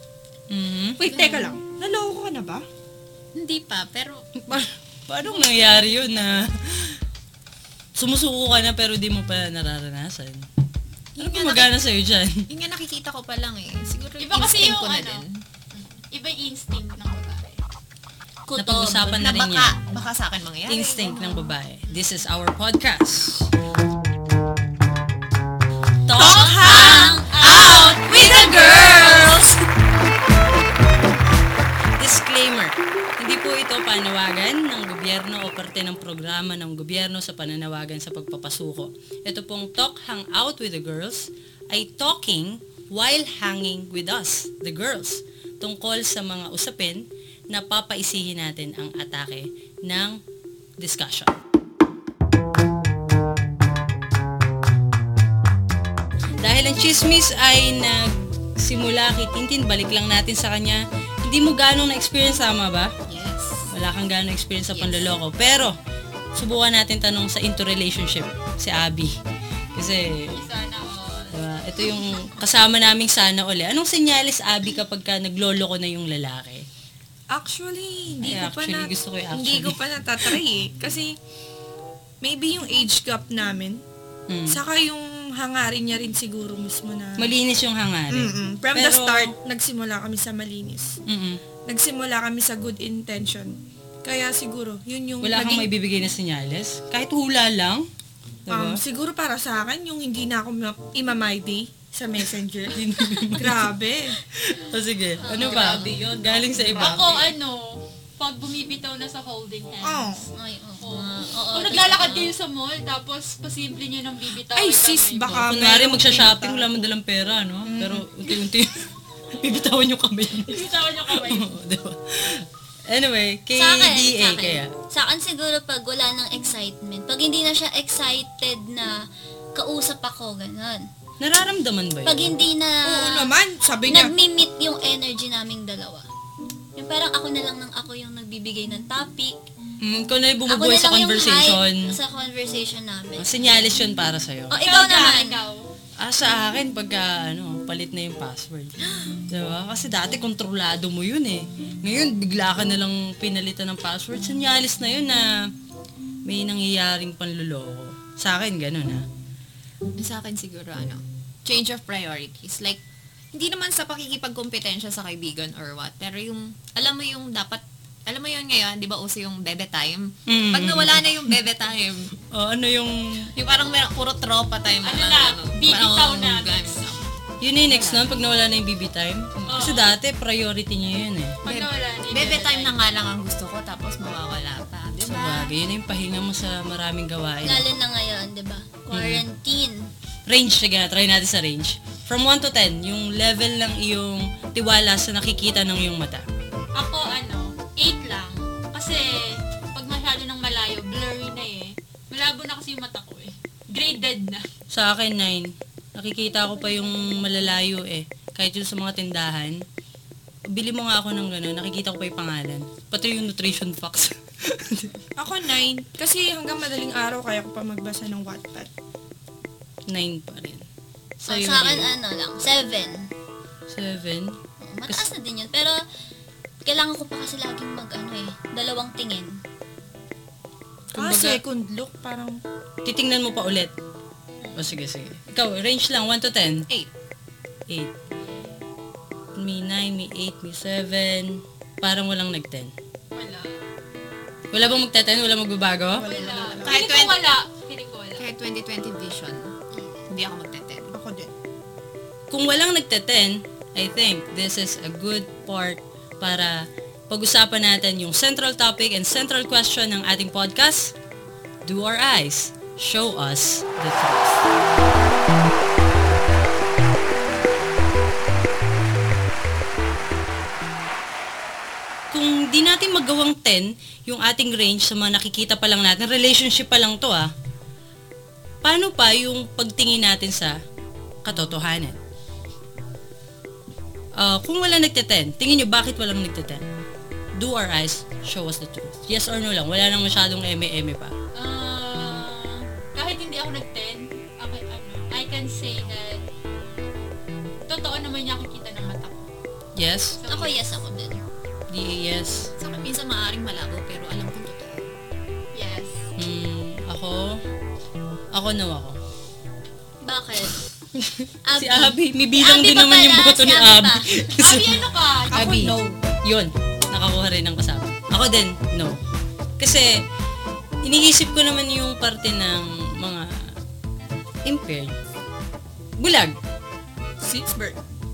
Mhm. Wait, teka lang. Naloko ka na ba? Hindi pa, pero Pa- paano nangyari yun na sumusuko ka na pero di mo pa nararanasan? Ano yun nga, gumagana sa'yo dyan? naki- yun nga nakikita ko pa lang eh. Siguro Iba kasi yung instinct ko na ano. din. Iba yung instinct ng babae. Kutob. Napag-usapan na Na rin baka, yan. baka sa akin mangyayari. Instinct ng babae. This is our podcast. Talk Hang out with the girls! Disclaimer, hindi po ito panawagan ng gobyerno o parte ng programa ng gobyerno sa pananawagan sa pagpapasuko. Ito pong Talk Hang Out with the Girls ay talking while hanging with us, the girls, tungkol sa mga usapin na papaisihin natin ang atake ng discussion. Dahil ang chismis ay nagsimula kay Tintin, balik lang natin sa kanya. Hindi mo ganong na-experience, tama ba? Yes. Wala kang ganong experience sa panloloko. Pero, subukan natin tanong sa into relationship si Abby. Kasi, Sana all. diba, ito yung kasama naming sana uli. Anong senyales, Abby, kapag ka nagloloko na yung lalaki? Actually, hindi Ay, ko pa actually, na, gusto ko yung hindi actually. ko pa natatry eh. Kasi, maybe yung age gap namin, Mm. saka yung hangarin niya rin siguro mismo na... Malinis yung hangarin. Mm-mm. From the Pero- start, nagsimula kami sa malinis. Mm-mm. Nagsimula kami sa good intention. Kaya siguro, yun yung Wala kang naging- may bibigay na senyales? Kahit hula lang? Um, Diba? siguro para sa akin, yung hindi na ako ma- imamay day sa messenger. Grabe. O sige, ano ba? Galing sa iba. Ako ano, pag bumibitaw na sa holding Oh. hands. Ay, oo. Oo. Oo, Kung naglalakad kayo sa mall, tapos posible nyo nang bibitaw. Ay, sis, Ah, baka Kunwari, merong magsha-shopping, pinta. wala man dalang pera, no? Pero unti-unti, bibitawan yung kamay. Bibitawan nyo kamay. Oo, diba? Anyway, kay sa akin, DA sa akin. kaya. Sa akin siguro pag wala ng excitement. Pag hindi na siya excited na kausap ako, ganun. Nararamdaman ba yun? Pag hindi na Oo naman, sabi niya. nagmi-meet yung energy naming dalawa. Yung parang ako na lang ng ako yung nagbibigay ng topic. mm, ikaw na yung Ako bumubuhay na sa lang yung conversation. hype sa conversation namin. Ah, Sinyalis yun para sa'yo. O, ikaw naman. Ikaw. Ah, sa akin, pagka, ano, palit na yung password. Diba? Kasi dati, kontrolado mo yun eh. Ngayon, bigla ka na lang pinalitan ng password. Sinyalis na yun na may nangyayaring panluloko. Sa akin, ganun ah. ha. Sa akin siguro, ano, change of priorities. Like, hindi naman sa pakikipagkompetensya sa kaibigan or what, pero yung, alam mo yung dapat, alam mo yun ngayon, di ba uso yung bebe time? Mm. Pag nawala na yung bebe time, O, ano yung yung parang meron, puro tropa time. Ano na, bibitaw na. Yun na yung next nun, pag nawala na yung BB time. Kasi dati, priority niya yun eh. Pag nawala na yun. Bebe time na nga lang ang gusto ko, tapos mawawala pa. Di Sa Diba? ba? bagay, yun na yung pahinga mo sa maraming gawain. Lalo na ngayon, di ba? Quarantine. Range, sige, try natin sa range. From 1 to 10, yung level ng iyong tiwala sa nakikita ng iyong mata. Ako ano, 8 lang. Kasi pag masyado ng malayo, blurry na eh. Malabo na kasi yung mata ko eh. Graded na. Sa akin, 9. Nakikita ko pa yung malalayo eh. Kahit yun sa mga tindahan. Bili mo nga ako ng gano'n, nakikita ko pa yung pangalan. Pati yung nutrition facts. Ako nine. Kasi hanggang madaling araw, kaya ko pa magbasa ng Wattpad. 9 pa rin. So, sa akin, ano lang, seven. 7. Mataas na din yun. Pero, kailangan ko pa kasi laging mag, ano eh, dalawang tingin. Ah, Kumbaga- second look, parang... Titingnan mo pa ulit. O sige, sige. Ikaw, range lang, 1 to 10. Eight. 8. May 9, may 8, may 7. Parang walang nag-10. Wala. Wala bang magta-10? Wala magbabago? Wala. Kahit Feeling ko 20 wala. Feeling ko wala. Kahit 2020 vision, hindi ako magteten. Ako din. Kung walang nagta-10, I think this is a good part para pag-usapan natin yung central topic and central question ng ating podcast. Do our eyes show us the truth? di natin magawang 10 yung ating range sa mga nakikita pa lang natin. Relationship pa lang to ah. Paano pa yung pagtingin natin sa katotohanan? Ah, kung wala nagteten, tingin nyo bakit walang nagteten? Do our eyes show us the truth? Yes or no lang, wala nang masyadong eme-eme pa. Ah, kahit hindi ako nag-10, ako, ano, I can say that totoo naman yung nakikita ng mata ko. Yes? Ako, yes, ako din. Di yes. Sa akin, minsan maaaring malabo, pero alam kong totoo. Yes. Hmm, ako? Ako no ako. Bakit? Ah, Si Abby, may bilang din Abby pa naman yung pala, boto si ni Abby Abby. So, Abi, ano ka? Ako, Abby. no. Yun, nakakuha rin ng kasama. Ako din, no. Kasi, iniisip ko naman yung parte ng mga impaired. Bulag. Since birth.